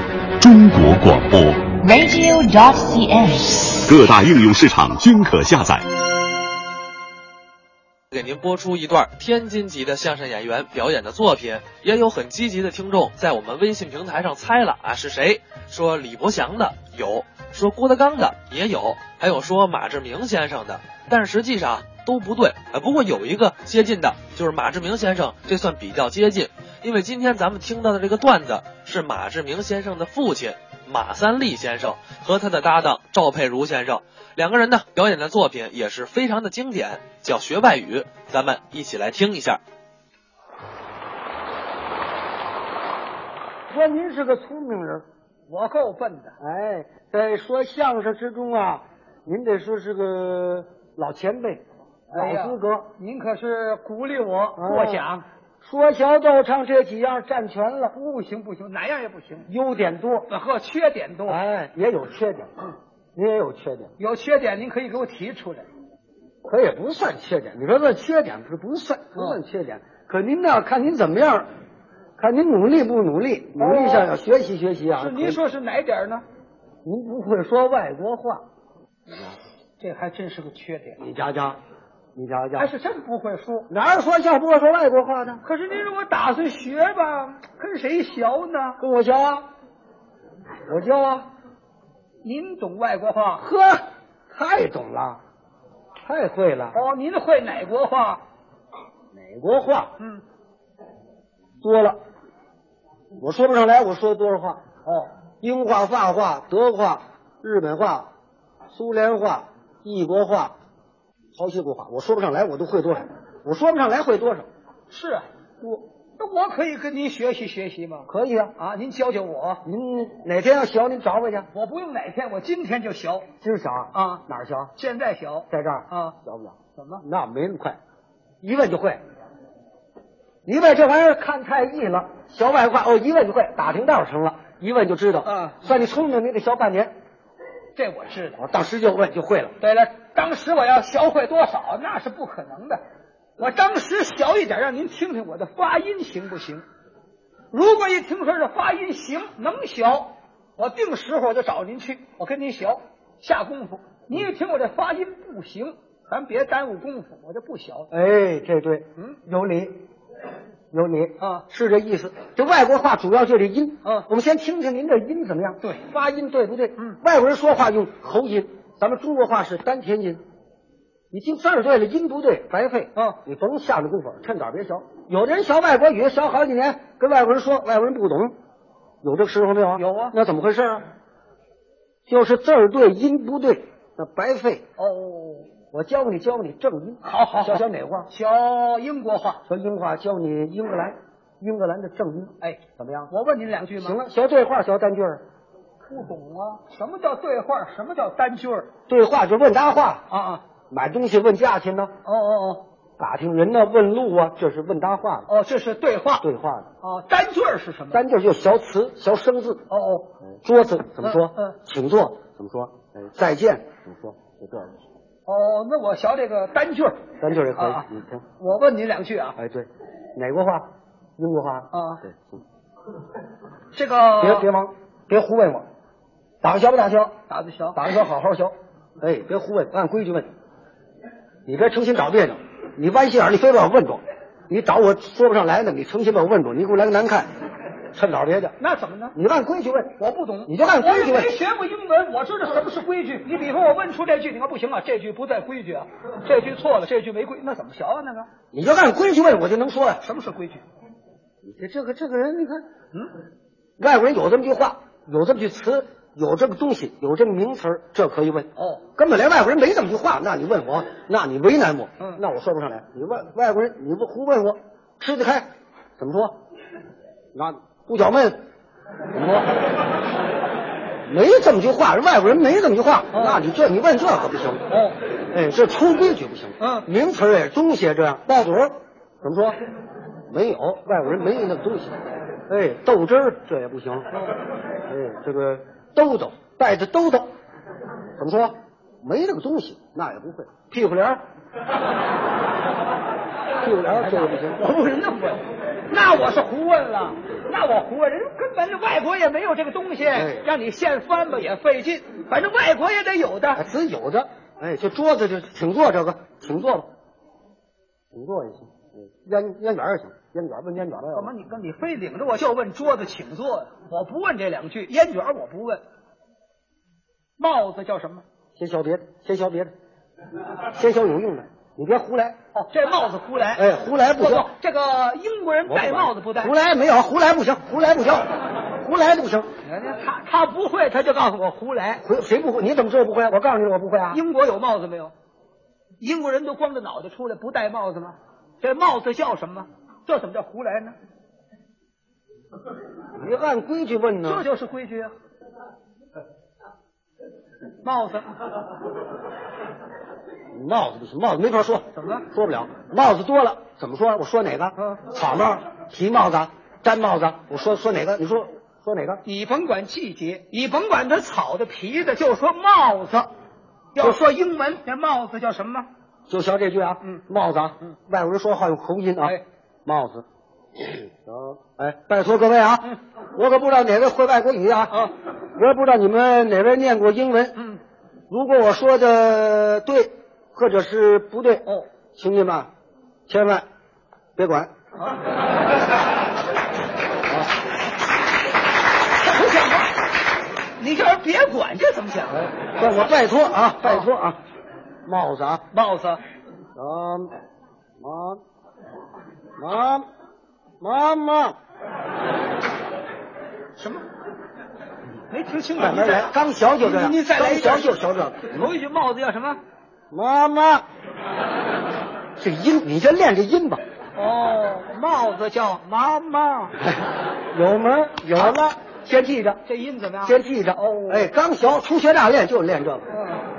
中国广播。 radio.cn。各大应用市场均可下载。给您播出一段天津籍的相声演员表演的作品，也有很积极的听众在我们微信平台上猜了啊是谁，说李伯祥的有，说郭德纲的也有，还有说马志明先生的，但是实际上啊都不对啊。不过有一个接近的，就是马志明先生，这算比较接近，因为今天咱们听到的这个段子是马志明先生的父亲马三立先生和他的搭档赵佩茹先生。两个人呢表演的作品也是非常的经典，叫《学外语》，咱们一起来听一下。说您是个聪明人，我够笨的。哎，在说相声之中啊，您得说是个老前辈，哎呀老资格。您可是鼓励我过过奖奖，说小逗唱这几样占全了，不行不行，哪样也不行。优点多，呵，缺点多，哎，也有缺点，您也有缺点，有缺点您可以给我提出来。可也不算缺点。你别论缺点，不是不算嗯不算缺点。可您呢，看您怎么样，看您努力不努力，努力一下要学习学习啊。哦是您说是哪点儿呢？您不会说外国话，这还真是个缺点，你瞧瞧，你瞧瞧，还是真不会说。哪有说相声说外国话的？可是您如果打算学吧，跟谁学呢？跟我学啊，我教啊。您懂外国话呵，太懂了，太会了。哦，您会哪国话？美国话嗯，多了，我说不上来，我说多少话？哦，英话、法话、德话、日本话、苏联话、异国话、好几国话，我说不上来，我都会多少？我说不上来会多少？是啊，我那我可以跟您学习学习吗？可以啊，啊，您教教我，您哪天要学，您找我去。我不用哪天，我今天就学，今儿学啊哪儿学？现在学。在这儿啊学不了。怎么？那没那么快，一问就会。一问这玩意儿看太易了，学外快哦，一问就会，打听道儿成了，一问就知道。嗯算你聪明，你得学半年，这我知道。我当时就问就会了。对了，当时我要学会多少，那是不可能的。我当时学一点，让您听听我的发音行不行？如果一听说这发音行，能学，我定时候我就找您去，我跟您学下功夫。您一听我这发音不行，咱别耽误功夫，我就不学。哎，这对，嗯，有理，有理啊是这意思。这外国话主要就这音，嗯我们先听听您这音怎么样？对发音对不对？嗯，外国人说话用喉音，咱们中国话是丹田音。你听字儿对了，音不对，白费嗯你甭下那功夫，趁早别学。有的人学外国语，学好几年，跟外国人说，外国人不懂，有这个时候没有啊？有啊那怎么回事啊？就是字儿对，音不对，那白费。哦，我教给你，教给你正音。好好好学学哪话？学英国话。说英话教你英格兰，英格兰的正音，哎，怎么样？我问您两句吗？行，了，学对话，学单句儿，不懂啊，什么叫对话？什么叫单句儿？对话就问搭话，啊啊，买东西问价钱呢，哦哦哦打听人呢，问路啊，这是问搭话的，哦，这是对话。对话的。哦，单句儿是什么？单句儿就学词，学生字。嗯哦哦，桌子怎么说？嗯嗯嗯请坐怎么说？哎再见怎么说？就这样，哦，那我学这个单句儿。单句儿也可以啊。你听，我问您两句啊，哎，对，哪国话？英国话啊对，行这个别别忙，别胡问我，打个学不打学？打字学，打个球好好学，哎，别胡问，按规矩问，你别成心找别扭，你弯心眼儿，你非把我问住，你找我说不上来的，你成心把我问住，你给我来个难看，趁早别去，那怎么呢？你按规矩问，我不懂，你就按规矩我问也没学过英文，我知道什么是规矩。你比方我问出这句，你看不行啊，这句不在规矩啊，这句错了，这句没规，那怎么学啊？那个你就按规矩问，我就能说呀、什么是规矩？你这这个这个人，你看嗯，外国人有这么句话，有这么句词，有这个东西，有这个名词儿，这可以问。哦，根本连外国人没这么句话，那你问我，那你为难我，嗯那我说不上来。你问外国人，你不胡问我，吃得开，怎么说？那不搅闷，怎么说？没这么句话，人外国人没这么句话，哦那你这你问这可不行。哦，哎，这出规矩不行。嗯名词儿也中些这样，爆肚儿怎么说？没有，外国人没那个东西。哎，豆汁儿这也不嗯行。哎，这个兜兜带着兜兜，怎么说？没那个东西，那也不会。屁股帘儿，屁股帘儿这也不行。 我不是那么问，那我是胡问了，那我胡问，人家根本外国也没有这个东西，哎让你现翻吧也费劲，反正外国也得有哎，的。只有的，哎，这桌子就请坐这个，请坐吧，请坐也行，嗯烟烟卷也行，烟卷问烟卷吧，要怎不么你跟你非领着我就问桌子请坐呀？我不问这两句，烟卷我不问，帽子叫什么？先削别的，先削别的，先削有用的，你别胡来，哦，这帽子胡来。哎，胡来不不行不，，这个英国人我不戴管帽子不戴。胡来没有，胡来不行，胡来不行，胡来的不行，人家他他不会，他就告诉我胡来。胡谁不会？你怎么知道不会？我告诉你，我不会啊，英国有帽子没有？英国人都光着脑袋出来，不戴帽子吗？这帽子叫什么？这怎么叫胡来呢？你按规矩问这呢，就是规矩啊。帽子帽子不行，帽子没法说，怎么了？说不了，帽子多了怎么说？我说哪个？嗯草帽、皮帽子、毡帽子，我说说哪个？你说说哪个？你甭管季节，你甭管它草的、皮的，就说帽子。要说英文，那帽子叫什么？就学这句啊，嗯帽子啊，嗯外国人说话用口音啊，哎帽子。 行，哎，拜托各位啊，嗯我可不知道哪位会外国语啊，啊我也不知道你们哪位念过英文。嗯，如果我说的对，或者是不对，哦，兄弟们，千万别管，这不像话！你叫人别管，这怎么讲？但我拜托嗯啊，拜托啊，帽子啊，帽子，妈妈妈妈妈，什么？没听清楚。慢慢来，哎刚学就这样，您您再来一刚遍学就学这个。头一句帽子叫什么？妈妈，这音你就练这音 吧。哦，帽子叫妈妈。有门有了，先记着，这音怎么样？先记着。哦哎，刚学初学乍练就练这个，嗯，